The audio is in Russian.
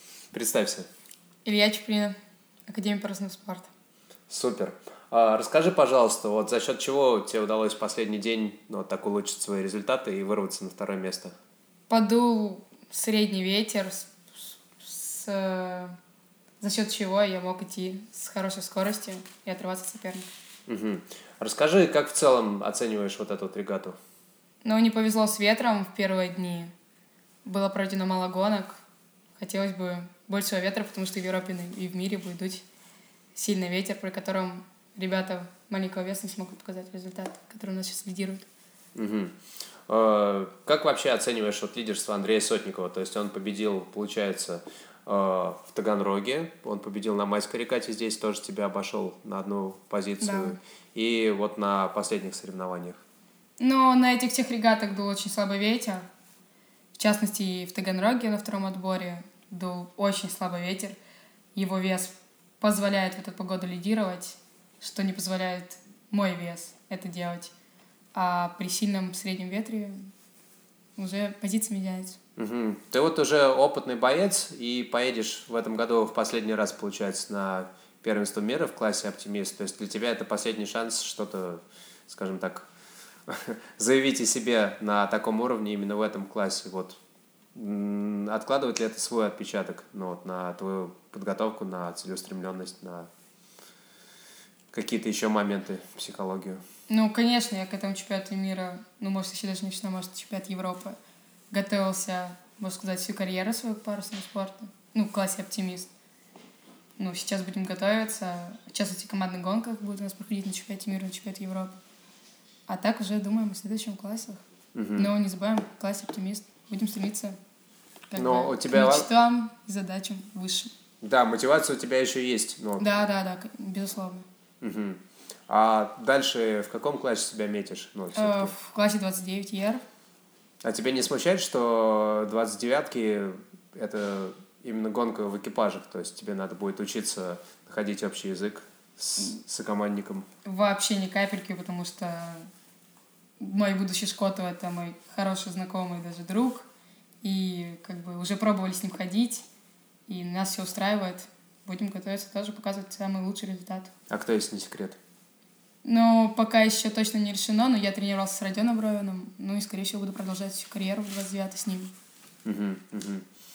Представься. Илья Чуприна, Академия парусного спорта. Супер. А, расскажи, пожалуйста, вот за счет чего тебе удалось в последний день ну, вот так улучшить свои результаты и вырваться на второе место? Подул средний ветер, с, с, за счет чего я мог идти с хорошей скоростью и отрываться от соперника. Угу. Расскажи, как в целом оцениваешь вот эту вот регату? Ну, не повезло с ветром в первые дни. Было пройдено мало гонок. Хотелось бы большего ветра, потому что в Европе и в мире будет дуть сильный ветер, при котором ребята маленького веса не смогут показать результат, который у нас сейчас лидирует. Угу. Как вообще оцениваешь вот лидерство Андрея Сотникова? То есть он победил, получается, э, в Таганроге, он победил на майской рекате здесь, тоже тебя обошел на одну позицию, да. и вот на последних соревнованиях. Но на этих всех регатах был очень слабый ветер, в частности, и в Таганроге на втором отборе дул очень слабый ветер, его вес позволяет в эту погоду лидировать, что не позволяет мой вес это делать. А при сильном среднем ветре уже позиция меняется. Угу. Ты вот уже опытный боец и поедешь в этом году в последний раз, получается, на первенство мира в классе оптимист. То есть для тебя это последний шанс что-то, скажем так, заявить о себе на таком уровне именно в этом классе. Вот откладывает ли это свой отпечаток ну, вот, на твою подготовку, на целеустремленность, на какие-то еще моменты, психологию? Ну, конечно, я к этому чемпионату мира, ну, может, еще даже не начинаю, может, чемпионат Европы, готовился, можно сказать, всю карьеру свою к парусному спорту. Ну, в классе оптимист. Ну, сейчас будем готовиться. Участвовать в командных гонках будет у нас проходить на чемпионате мира, на чемпионате Европы. А так уже думаем о следующем классе. Угу. Но не забываем, класс оптимист. Будем стремиться но бы, у тебя... к мечтам и задачам выше. Да, мотивация у тебя еще есть. Но... Да, да, да, безусловно. Угу. А дальше в каком классе себя метишь? Ну, э, в классе 29 ЕР. А тебя не смущает, что 29-ки — это именно гонка в экипажах? То есть тебе надо будет учиться находить общий язык с сокомандником? Вообще ни капельки, потому что мой будущий Шкотов — это мой хороший знакомый, даже друг. И как бы уже пробовали с ним ходить, и нас все устраивает. Будем готовиться тоже показывать самый лучший результат. А кто есть не секрет? Ну, пока еще точно не решено, но я тренировался с Родионом Ровиным, ну и, скорее всего, буду продолжать всю карьеру в 29 с ним. Угу, угу.